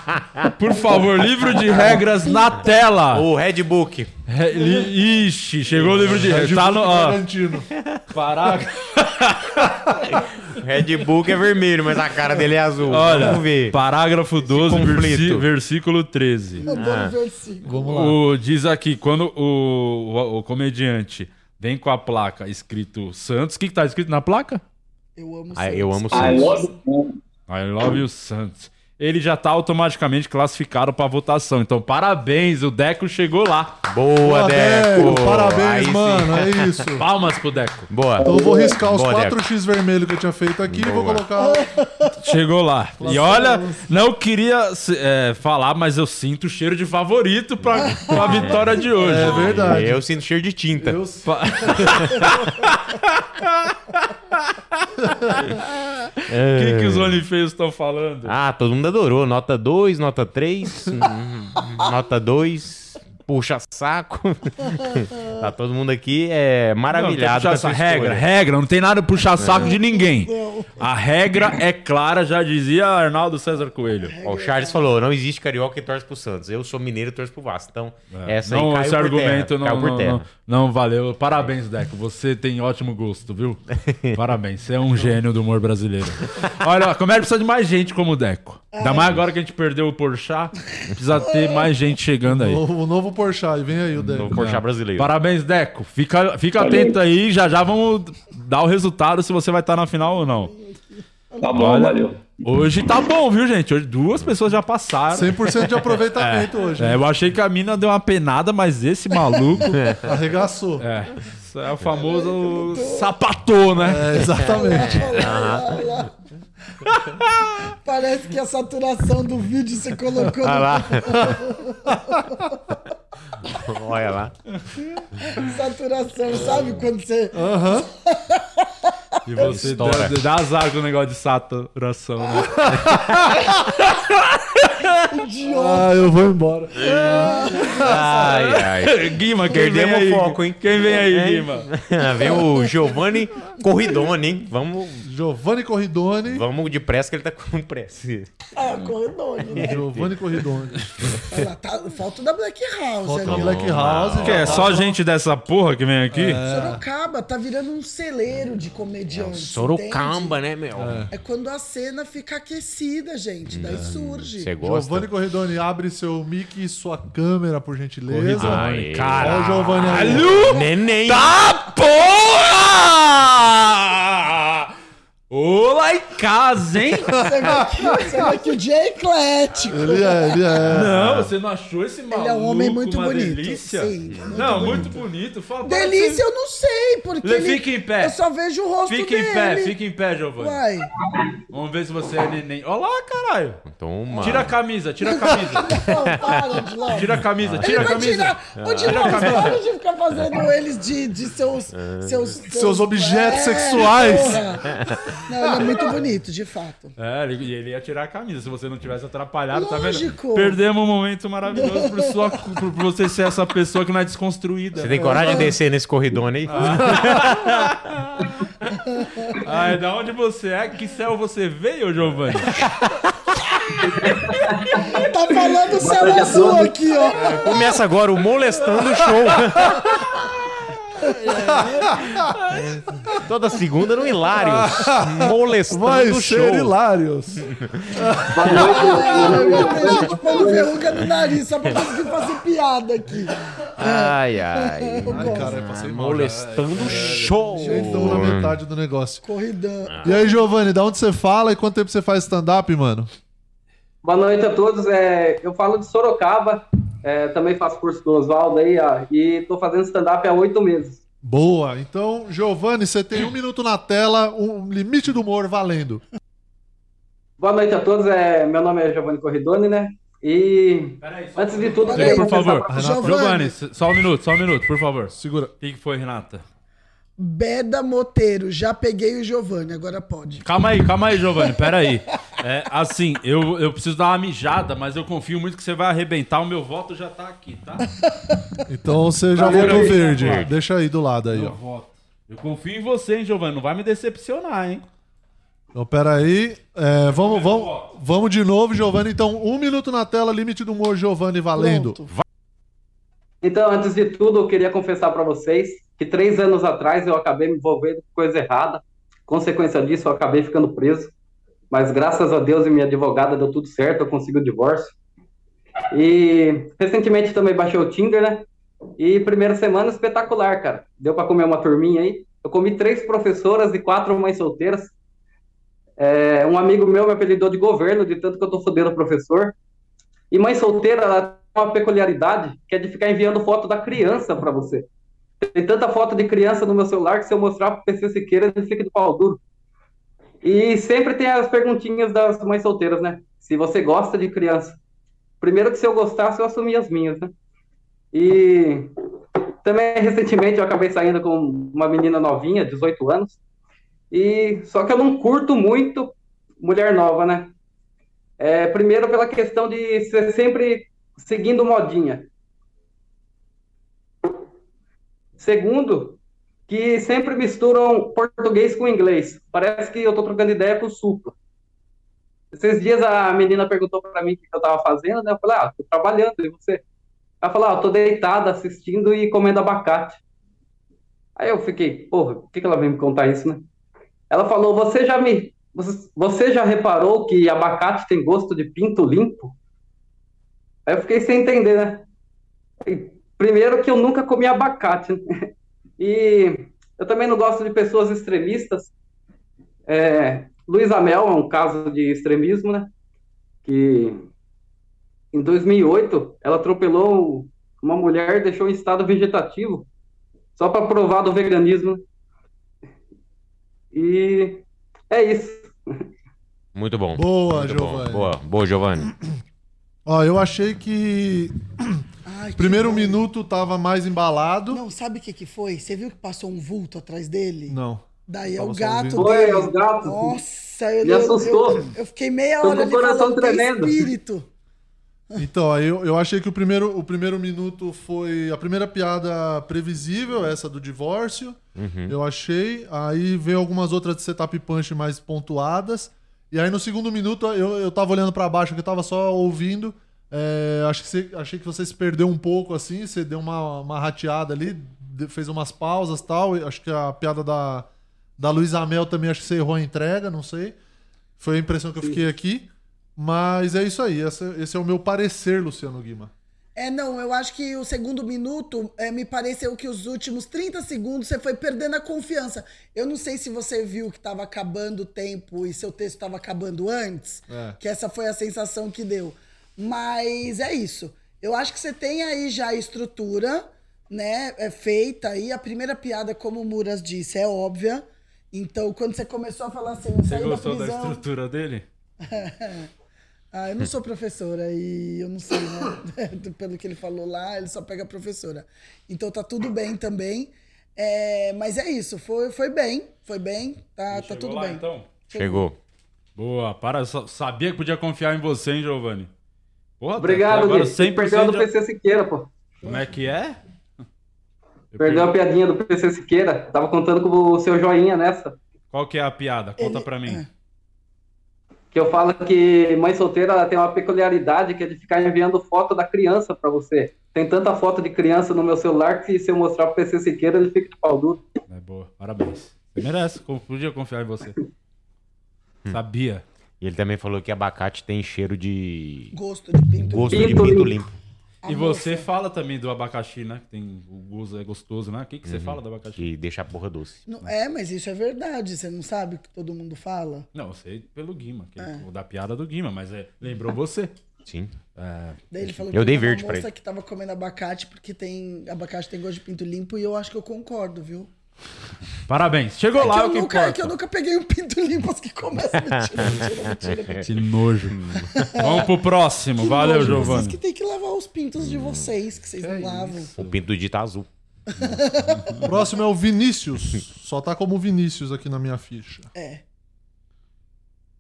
Por favor, livro de regras na tela. O Red Book. É, Ixi, chegou o livro de regras. Tá no. Ó, Caraca. Red Bull que é vermelho, mas a cara dele é azul. Olha, Vamos ver. parágrafo 12, versi conflito. versículo 13. Eu adoro versículo. Vamos lá. O, diz aqui, quando o, o, o comediante vem com a placa escrito Santos, o que, que tá escrito na placa? Eu amo Ah, eu amo I Santos. love you. I love you, Santos. Ele já tá automaticamente classificado pra votação. Então, parabéns, o Deco chegou lá. Boa, Deco. Deco, parabéns, Aí sim. mano, é isso. Palmas pro Deco. Boa. Então eu vou riscar os Boa, 4x vermelho que eu tinha feito aqui e vou colocar. Chegou lá. E olha, não queria se- é, falar, mas eu sinto o cheiro de favorito pra, pra vitória de hoje. É verdade. Eu sinto cheiro de tinta. Pa- O É. que, É. que os OnlyFans estão falando? Ah, todo mundo adorou. Nota 2, nota 3, nota 2, puxa saco. tá todo mundo aqui é maravilhado Não, com tem essa puxar- regra, regra, não tem nada de É. puxar saco de ninguém. A regra é clara, já dizia Arnaldo César Coelho. o Charles falou, não existe carioca que torce pro Santos. Eu sou mineiro e torço pro Vasco. Então, essa aí É. não, caiu esse por argumento terra, não, caiu por não, terra. não- não valeu. Parabéns, Deco. Você tem ótimo gosto, viu? Parabéns. Você é um gênio do humor brasileiro. Olha, a comédia precisa de mais gente como o Deco. É. Ainda mais agora que a gente perdeu o Porchat, precisa ter mais gente chegando aí. O novo, o novo Porchat, vem aí o Deco. Não. Parabéns, Deco. Fica, fica Valeu. atento aí. Já já vamos dar o resultado se você vai estar na final ou não. Tá bom, valeu. Hoje tá bom, viu, gente? Hoje duas pessoas já passaram. 100% de aproveitamento É. hoje. É, eu achei que a mina deu uma penada, mas esse maluco. Arregaçou. É. Isso é o famoso sapatô, né? É, exatamente. É. Parece que a saturação do vídeo você colocou. Ah no- lá. Olha lá. saturação, sabe quando você. Aham. E você dá, Estoura. dá azar com o negócio de saturação, né? Idiota. eu vou embora. é Ai, ai. Guima, quem Perdemos vem aí? o foco, hein? Quem vem aí, Hein? Guima? vem o Giovanni Corridone, hein? Vamos. Giovanni Corridone. Vamos depressa que ele tá com pressa. Ah, Corridone, né? Giovanni Corridone. Olha lá, tá, falta da Black House. Falta Tá ali, ó. Black House. tá Que é só gente dessa porra que vem aqui? É. Sorocaba tá virando um celeiro de comediantes. Sorocamba, entende? né, meu? É quando a cena fica aquecida, gente. Daí Hum, surge. Giovanni Corridone, abre seu mic e sua câmera, por gentileza. Corridone, Olha caralho. o Giovanni aí. Neném. Tá porra! Ô, lá em casa, hein? Você vê que, você vê que o Jay é eclético. é- Não, você não achou esse maluco Ele é um homem muito uma bonito, delícia? sim, não, muito muito bonito. Fala, Delícia, eu não sei, porque. Lê, ele- fica em pé. Eu só vejo o rosto Fica dele. em pé, fica em pé, Giovanni. Uai. Vamos ver se você é neném. Olha lá, caralho. Toma. Tira a camisa, tira a camisa. Não, para de logo. Tira a camisa, Ele tira a vai camisa. É, tirar. Ô, Tira a Dinão, para camisa. de ficar fazendo eles de, de seus, seus. Ah. É, Seus objetos sexuais. porra. Não, ele é muito bonito, de fato. É, ele, e ele ia tirar a camisa se você não tivesse atrapalhado, tá Lógico. vendo? Perdemos um momento maravilhoso por, sua, cu- por você ser essa pessoa que não é desconstruída. Você tem coragem de descer nesse corridone aí? Ah. Ai, da onde você é? Que céu você veio, Giovanni? Tá falando o céu azul aqui, ó. Começa agora o Molestando É, o Show. Toda segunda no Hilários. Molestando Vai o Show. ser hilários. Tem gente pondo é verruga no nariz só pra conseguir fazer piada aqui. Ai, Ah, ai. Ai, cara, passei mal. Molestando o Show. Então, na metade do negócio. Corridão. E aí, Giovanni, da onde você fala e quanto tempo você faz stand-up, mano? Boa noite a todos. É, eu falo de Sorocaba, é, também faço curso do Oswaldo aí, ó, e tô fazendo stand-up há oito meses. Boa. Então, Giovanni, você tem um minuto na tela, um limite do humor valendo. Boa noite a todos. É, meu nome é Giovanni Corridone, né? E antes de tudo, Peraí, por confessar favor. pra- Giovanni, só um minuto, só um minuto, por favor. Segura. O que que foi, Renata? Beda Moteiro, já peguei o Giovanni, agora pode. Calma aí, calma aí, Giovanni, peraí. É, assim, eu, eu preciso dar uma mijada, mas eu confio muito que você vai arrebentar. O meu voto já tá aqui, tá? Então você já Valeu, votou aí. verde. Verde. Deixa aí do lado aí, Meu ó. voto. Eu confio em você, hein, Giovanni? Não vai me decepcionar, hein? Então, peraí. É, vamos, vamos, vamos de novo, Giovanni. Então, um minuto na tela, limite do humor, Giovanni, valendo. Então, antes de tudo, eu queria confessar para vocês que três anos atrás eu acabei me envolvendo com coisa errada. Consequência disso, eu acabei ficando preso. Mas graças a Deus e minha advogada deu tudo certo, eu consegui o divórcio. E recentemente também baixei o Tinder, né? E primeira semana espetacular, cara. Deu para comer uma turminha aí. Eu comi três professoras e quatro mães solteiras. É, um amigo meu me apelidou de governo, de tanto que eu tô fodendo professor. E mãe solteira, ela tem uma peculiaridade, que é de ficar enviando foto da criança para você. Tem tanta foto de criança no meu celular que se eu mostrar pro PC Siqueira, ele fica de pau duro. E sempre tem as perguntinhas das mães solteiras, né? Se você gosta de criança. Primeiro que se eu gostasse, eu assumia as minhas, né? E também recentemente eu acabei saindo com uma menina novinha, 18 anos. E só que eu não curto muito mulher nova, né? É, primeiro pela questão de ser sempre seguindo modinha. Segundo, que sempre misturam português com inglês. Parece que eu tô trocando ideia com o supla. Esses dias a menina perguntou para mim o que eu tava fazendo, né? Eu falei, ah, tô trabalhando, e você? Ela falou, ah, eu tô deitada assistindo e comendo abacate. Aí eu fiquei, porra, por que que ela veio me contar isso, né? Ela falou, você já me... Você, você já reparou que abacate tem gosto de pinto limpo? Aí eu fiquei sem entender, né? E, Primeiro que eu nunca comi abacate. né? E eu também não gosto de pessoas extremistas. É, Luiz Amel é um caso de extremismo, né? Que em 2008 ela atropelou uma mulher e deixou em estado vegetativo só para provar do veganismo. E é isso. Muito bom. Boa, Muito Giovanni. Bom. Boa, boa, Giovanni. Ó, eu achei que. Primeiro minuto tava mais embalado. Não, sabe o que que foi? Você viu que passou um vulto atrás dele? Não. Daí é Tava o só gato ouvindo. dele. Foi, é o gato. Nossa, eu, Me eu- assustou. eu- eu fiquei meia Tô hora com o ali coração falando, "Tem tremendo." espírito. Então, aí eu, eu achei que o primeiro, o primeiro minuto foi a primeira piada previsível, essa do divórcio. Uhum. Eu achei. Aí veio algumas outras de setup punch mais pontuadas. E aí no segundo minuto eu, eu tava olhando pra baixo, que eu tava só ouvindo. É, acho que você- achei que você se perdeu um pouco assim, você deu uma, uma rateada ali, de- fez umas pausas tal, e tal. Acho que a piada da, da Luísa Mel também acho que você errou a entrega, não sei. Foi a impressão que eu fiquei aqui. Mas é isso aí. Essa- Esse, é o meu parecer, Luciano Guima. É, não, eu acho que o segundo minuto é, me pareceu que os últimos 30 segundos você foi perdendo a confiança. Eu não sei se você viu que tava acabando o tempo e seu texto tava acabando antes, É. que essa foi a sensação que deu. Mas é isso. Eu acho que você tem aí já a estrutura, né, é feita aí. A primeira piada, como o Muras disse, é óbvia. Então, quando você começou a falar assim, eu Você saí da gostou da prisão... estrutura dele? Ah, eu não sou professora e eu não sei, né? Pelo que ele falou lá, ele só pega professora. Então tá tudo bem também. É, mas é isso, foi, foi bem, foi bem, tá, tá Chegou tudo lá, bem. então? Chegou. Boa, para. só- Sabia que podia confiar em você, hein, Giovanni? Porra, tá Obrigado, agora Gui. Você Perdeu a do 100% PC Siqueira, pô. Como é que é? Perdeu a piadinha do PC Siqueira. Tava contando com o seu joinha nessa. Qual que é a piada? Conta pra é. mim. que eu falo que mãe solteira ela tem uma peculiaridade que é de ficar enviando foto da criança pra você. Tem tanta foto de criança no meu celular que se eu mostrar pro PC Siqueira, ele fica de pau duro. É boa, parabéns. Você merece, como podia confiar em você. Sabia. Hum. E ele também falou que abacate tem cheiro de. Gosto de pinto é. Gosto de pinto limpo. E você fala também do abacaxi, né? Que tem o gozo é gostoso, né? O que, que você Uhum. fala do abacaxi? Que deixa a porra doce. Não- é, mas isso é verdade, você não sabe o que todo mundo fala? Não, eu sei pelo Guima, que É. o da piada do Guima, mas é, lembrou você. Sim. É, Daí ele falou Eu que dei uma verde pra moça ele. que tava comendo abacate porque tem abacate tem gosto de pinto limpo e eu acho que eu concordo, viu? Parabéns. Chegou É lá, que eu o que nunca, é importa. que eu nunca peguei um pinto limpo as que começam a mentira, mentira, mentira. Esse nojo. Vamos pro próximo. Que Valeu, nojo, Vocês Giovanni. que tem que lavar os pintos de vocês, que vocês não lavam. O pinto de tá azul. O próximo é o Vinícius. Só tá como Vinícius aqui na minha ficha. É.